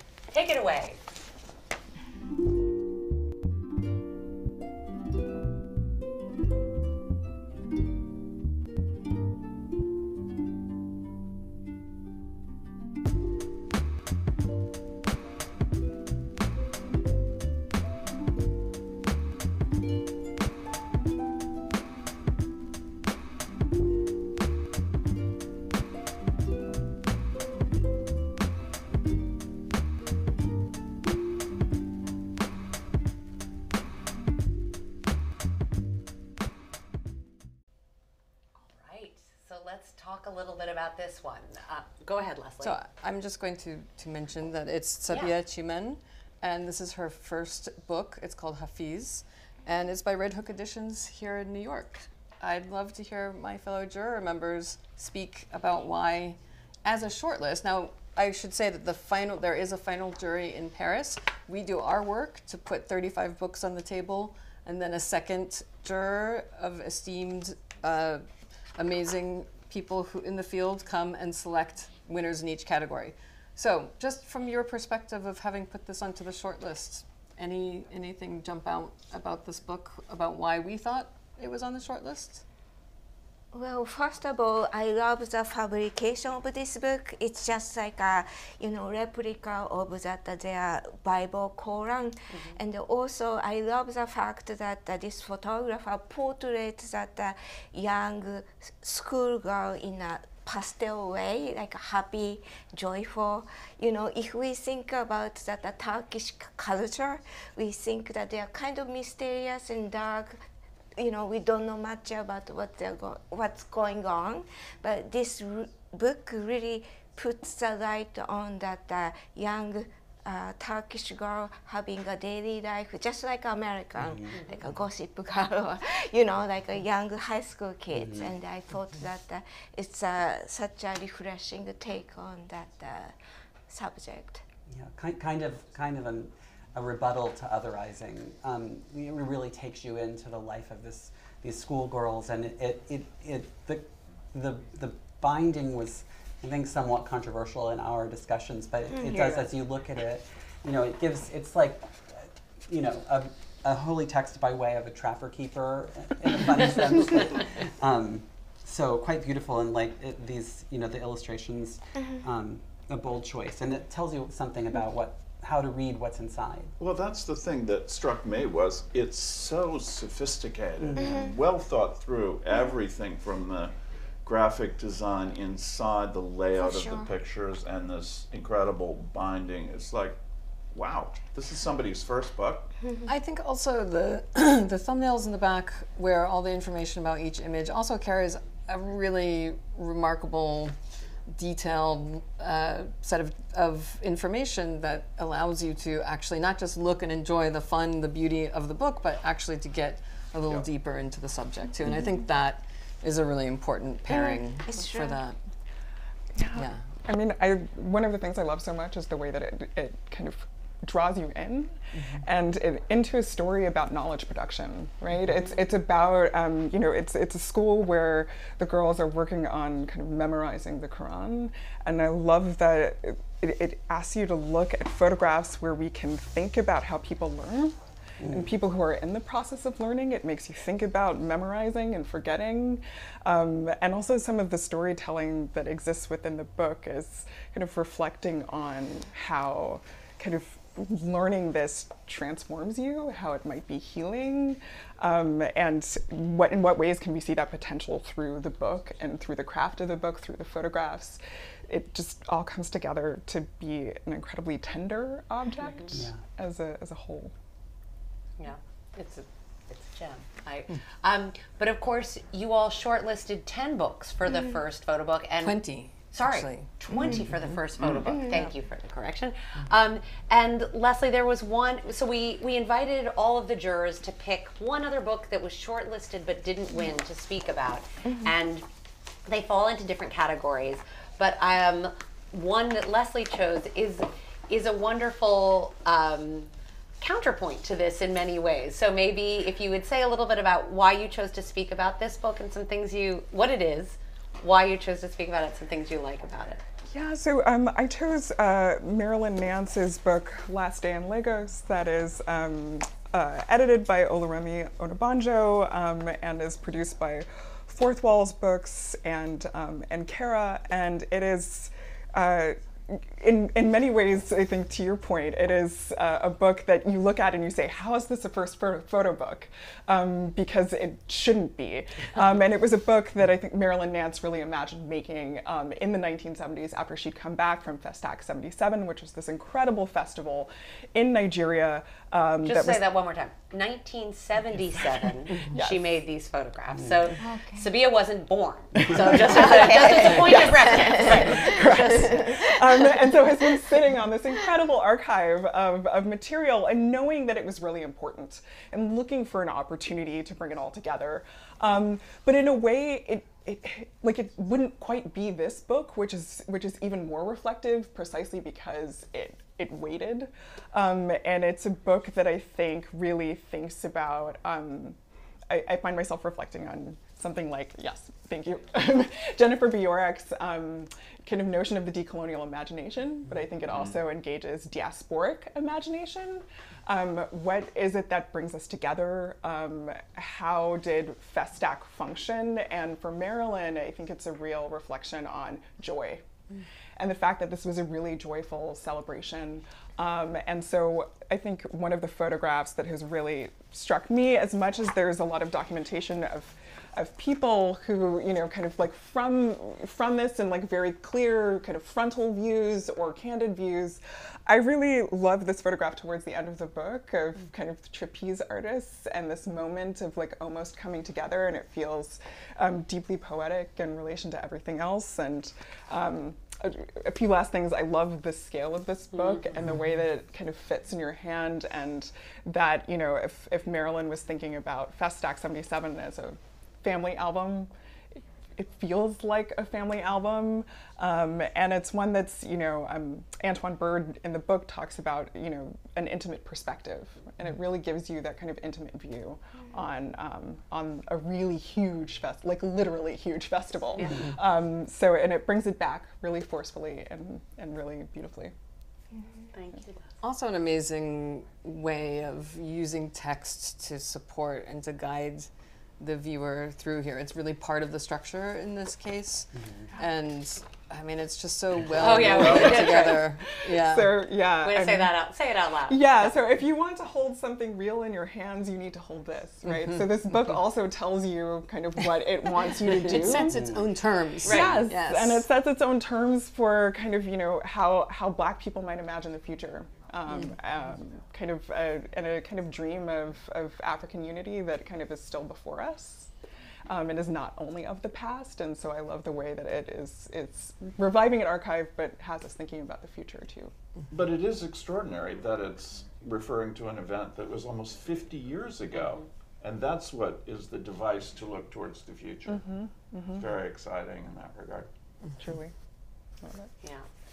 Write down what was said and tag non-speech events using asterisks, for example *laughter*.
Take it away. Little bit about this one. Uh, go ahead, Leslie. So I'm just going to, to mention that it's Sabiha Yeah. Çimen, and this is her first book. It's called Hafiz, and it's by Red Hook Editions here in New York. I'd love to hear my fellow juror members speak about why, as a shortlist. Now, I should say that the final there is a final jury in Paris. We do our work to put 35 books on the table, and then a second juror of esteemed, uh, amazing people who in the field come and select winners in each category. So, just from your perspective of having put this onto the short list, any anything jump out about this book about why we thought it was on the short list? Well, first of all, I love the fabrication of this book. It's just like a, you know, replica of that uh, their Bible Quran, and also I love the fact that uh, this photographer portrays that uh, young schoolgirl in a pastel way, like happy, joyful. You know, if we think about that the Turkish culture, we think that they are kind of mysterious and dark, you know, we don't know much about what they're go- what's going on. But this r- book really puts the light on that uh, young uh, Turkish girl having a daily life, just like American, like a gossip *laughs* girl, or, you know, like a young high school kids. And I thought that uh, it's uh, such a refreshing take on that uh, subject. Yeah, kind, kind of, kind of an, a rebuttal to otherizing. Um, it really takes you into the life of this these schoolgirls, and it, it, it, it the, the the binding was, I think, somewhat controversial in our discussions, but it, it does as you look at it, you know, it gives it's like, you know, a, a holy text by way of a trapper keeper in a funny *laughs* sense. um, so quite beautiful and like it, these, you know, the illustrations, um, a bold choice, and it tells you something about what how to read what's inside. Well, that's the thing that struck me was it's so sophisticated and mm-hmm. well thought through. Everything from the graphic design inside the layout of the pictures and this incredible binding. It's like, wow, this is somebody's first book. Mm-hmm. I think also the *clears throat* the thumbnails in the back, where all the information about each image, also carries a really remarkable, detailed uh, set of, of information that allows you to actually not just look and enjoy the fun, the beauty of the book, but actually to get a little Yeah. deeper into the subject too. And I think that is a really important pairing it's for true. that. Yeah. I mean, I one of the things I love so much is the way that it, it kind of draws you in and it, into a story about knowledge production right? It's it's about um, you know it's it's a school where the girls are working on kind of memorizing the quran. And i love that it, it, asks you to look at photographs where we can think about how people learn. And people who are in the process of learning, it makes you think about memorizing and forgetting. Um, and also, some of the storytelling that exists within the book is kind of reflecting on how kind of learning this transforms you, how it might be healing, um, and what in what ways can we see that potential through the book and through the craft of the book, through the photographs. It just all comes together to be an incredibly tender object Yeah. as a as a whole. Yeah, it's a it's a gem. I, um, but of course, you all shortlisted ten books for the first photo book and 20, Sorry, actually. 20 for the first photo book. Thank you for the correction. Um, and Leslie, there was one. So we we invited all of the jurors to pick one other book that was shortlisted but didn't win to speak about, and they fall into different categories. But um, one that Leslie chose is is a wonderful. Um, counterpoint to this in many ways. So maybe if you would say a little bit about why you chose to speak about this book and some things you what it is, why you chose to speak about it, some things you like about it. Yeah, so um, I chose uh, Marilyn Nance's book Last Day in Lagos, that is um, uh, edited by Oluremi Onabanjo um, and is produced by Fourthwall Books and um, and CARA, and it is. Uh, in, in many ways, I think to your point, it is uh, a book that you look at and you say, how is this a first pho- photo book? Um, because it shouldn't be. *laughs* Um, and it was a book that I think Marilyn Nance really imagined making um, in the 1970s after she'd come back from Festac 77, which was this incredible festival in Nigeria. Um, Just that say was that one more time. 1977 *laughs* Yes. she made these photographs. So Sabiha wasn't born. So *laughs* just as a, just as a point of reference. Right. um, and *laughs* so has been sitting on this incredible archive of, of material and knowing that it was really important and looking for an opportunity to bring it all together. Um, but in a way, it, it like it wouldn't quite be this book, which is which is even more reflective, precisely because it it waited, um, and it's a book that I think really thinks about. Um, I, I find myself reflecting on something like, yes, thank you, *laughs* Jennifer Bajorek's um, kind of notion of the decolonial imagination, but I think it also engages diasporic imagination. Um, what is it that brings us together? Um, how did Festac function? And for Marilyn, I think it's a real reflection on joy and the fact that this was a really joyful celebration. Um, and so I think one of the photographs that has really struck me, as much as there's a lot of documentation of of people who you know kind of like from from this and like very clear kind of frontal views or candid views i really love this photograph towards the end of the book of kind of trapeze artists and this moment of like almost coming together and it feels um, deeply poetic in relation to everything else and um, a, a few last things. I love the scale of this book and the way that it kind of fits in your hand, and that you know, if if Marilyn was thinking about Festac '77 as a family album, it, it feels like a family album, um, and it's one that's you know, um, Antawan Byrd in the book talks about you know an intimate perspective, and it really gives you that kind of intimate view on um, on a really huge fest, like literally huge festival. Um, so and it brings it back really forcefully and and really beautifully. Thank you. Also, an amazing way of using text to support and to guide the viewer through here. It's really part of the structure in this case, mm-hmm. and I mean, it's just so oh, well Oh, yeah, woven together. Yeah. So yeah, Way to I say mean- that out. Say it out loud. Yeah, so if you want to hold something real in your hands, you need to hold this, right? Mm-hmm. So this book mm-hmm. also tells you kind of what it wants you to *laughs* do. it sets its own terms. Yes, Yes. and it sets its own terms for kind of you know how how Black people might imagine the future, um, um, kind of a, and a kind of dream of of African unity that kind of is still before us. Um, and is not only of the past, and so I love the way that it is. It's reviving an archive, but has us thinking about the future too. But it is extraordinary that it's referring to an event that was almost 50 years ago. And that's what is the device to look towards the future. It's very exciting in that regard. Truly, love it. Yeah.